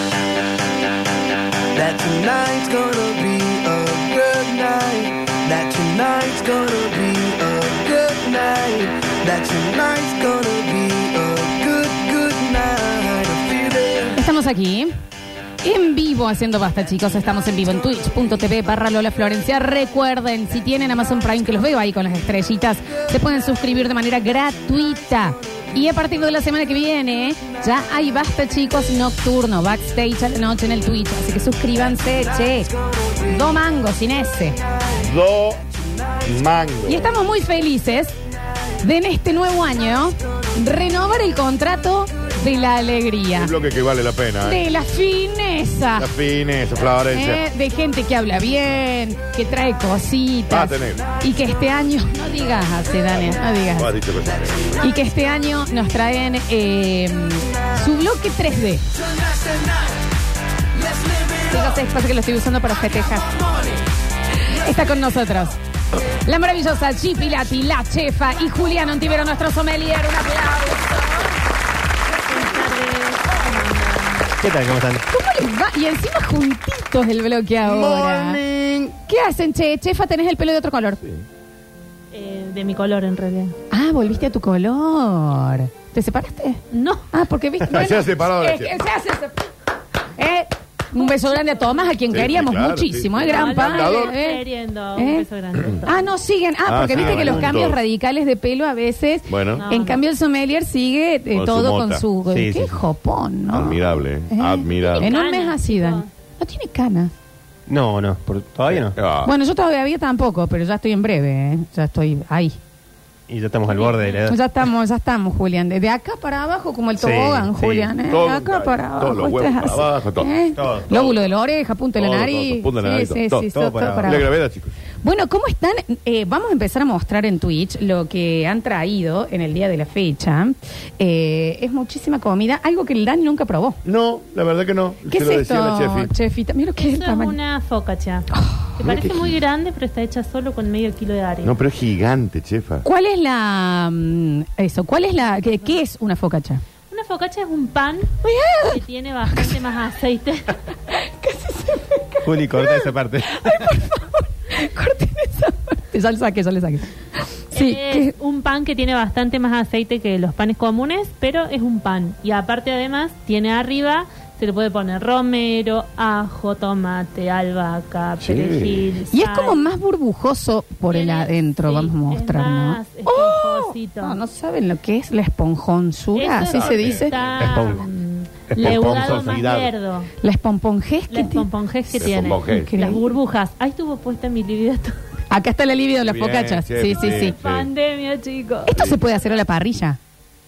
tonight's gonna be a good night. That tonight's gonna be a good night. That tonight's gonna be a good, good night. I feel it. Estamos aquí. En vivo haciendo basta, chicos. Estamos en vivo en twitch.tv barra Lola Florencia. Recuerden, si tienen Amazon Prime, que los veo ahí con las estrellitas, se pueden suscribir de manera gratuita. Y a partir de la semana que viene, ya hay basta, chicos, nocturno, backstage a la noche en el Twitch. Así que suscríbanse, che. Do mango, sin ese. Do mango. Y estamos muy felices de en este nuevo año renovar el contrato de la alegría, Un bloque que vale la pena. ¿eh? de la fineza. La fineza, Florencia. Eh, de gente que habla bien, que trae Va cositas. a tener. Y que este año, no digas así, Daniel, no digas. Vos has dicho cosas. así. Y que este año nos traen eh, su bloque 3D. Chicos, es pasa que lo estoy usando para festejar. Está con nosotros. La maravillosa G. Pilati, la chefa y Julián Ontivero, nuestro sommelier. Un aplauso. ¿Qué tal? ¿Cómo están? ¿Cómo les va? Y encima juntitos el bloque ahora. Morning. ¿Qué hacen, che? Chefa, tenés el pelo de otro color. Eh, de mi color, en realidad. Ah, volviste a tu color. ¿Te separaste? No. Ah, porque viste. Se ha separado la es que chica. se hace sep- eh, un beso grande a Tomás, a quien Sí, queríamos sí, claro, muchísimo, sí, eh, sí. gran Encantador. padre. eh. Queriendo ¿Eh? un beso grande. Ah, no, siguen. Ah, Ah, porque sí, viste que bueno, los cambios juntos. radicales de pelo a veces. Bueno. No, en no. cambio, el sommelier sigue eh, Con su todo con mota. su. Sí, qué sí. jopón, ¿no? Admirable, eh. admirable. En un Canas, mes así, Dan. chicos. No tiene canas. No, no, por- todavía no. Ah, Bueno, yo todavía tampoco, pero ya estoy en breve, eh. Ya estoy ahí. Y ya estamos al borde de la edad. Ya estamos, ya estamos, Julián. De, de acá para abajo, como el Sí, tobogán, sí. Julián. ¿eh? Todo, de acá todo, para todo, abajo. los huevos estás para así, abajo, todo, ¿eh? todo, Lóbulo de la oreja, punta de la Todo, todo, nariz. todo, punta de la nariz, Sí, sí, todo, sí, todo todo para para Y la abajo. gravedad, chicos. Bueno, ¿cómo están? Eh, vamos a empezar a mostrar en Twitch lo que han traído en el día de la fecha. Eh, es muchísima comida, algo que el Dani nunca probó. No, la verdad que no. ¿Qué Se es lo esto, decía la chefi. chefita? Mira lo que es el Eso es tamaño. Oh, una focacha. que mira parece qué muy gi- grande, pero está hecha solo con medio kilo de harina. No, pero es gigante, chefa. ¿Cuál es la... mm, eso, cuál es la... ¿Qué, qué es una focacha? Una focacha es un pan que tiene bastante más aceite. Juli, corta esa parte. Corten esa parte. Ya le saqué, ya le saqué. Sí, es que- un pan que tiene bastante más aceite que los panes comunes, pero es un pan. Y aparte, además, tiene arriba, se le puede poner romero, ajo, tomate, albahaca, Sí. perejil. y es sal. como más burbujoso por el Tiene- adentro, sí, vamos a es mostrar, ¿no? ¡Oh! más esponjosito. No, no saben lo que es la esponjonsura, Eso así se dice. Está Espon- mm, esponjoso, leudado más olvidado. verde. La esponponjez La que tiene. esponjonjes que La tiene. esponjez. Increíble. Las burbujas. Ahí estuvo puesta mi libido. Acá está la libido de las Bien, focachas. sí, Sí, sí, sí. sí. Pandemia, chicos. Esto se puede hacer a la parrilla.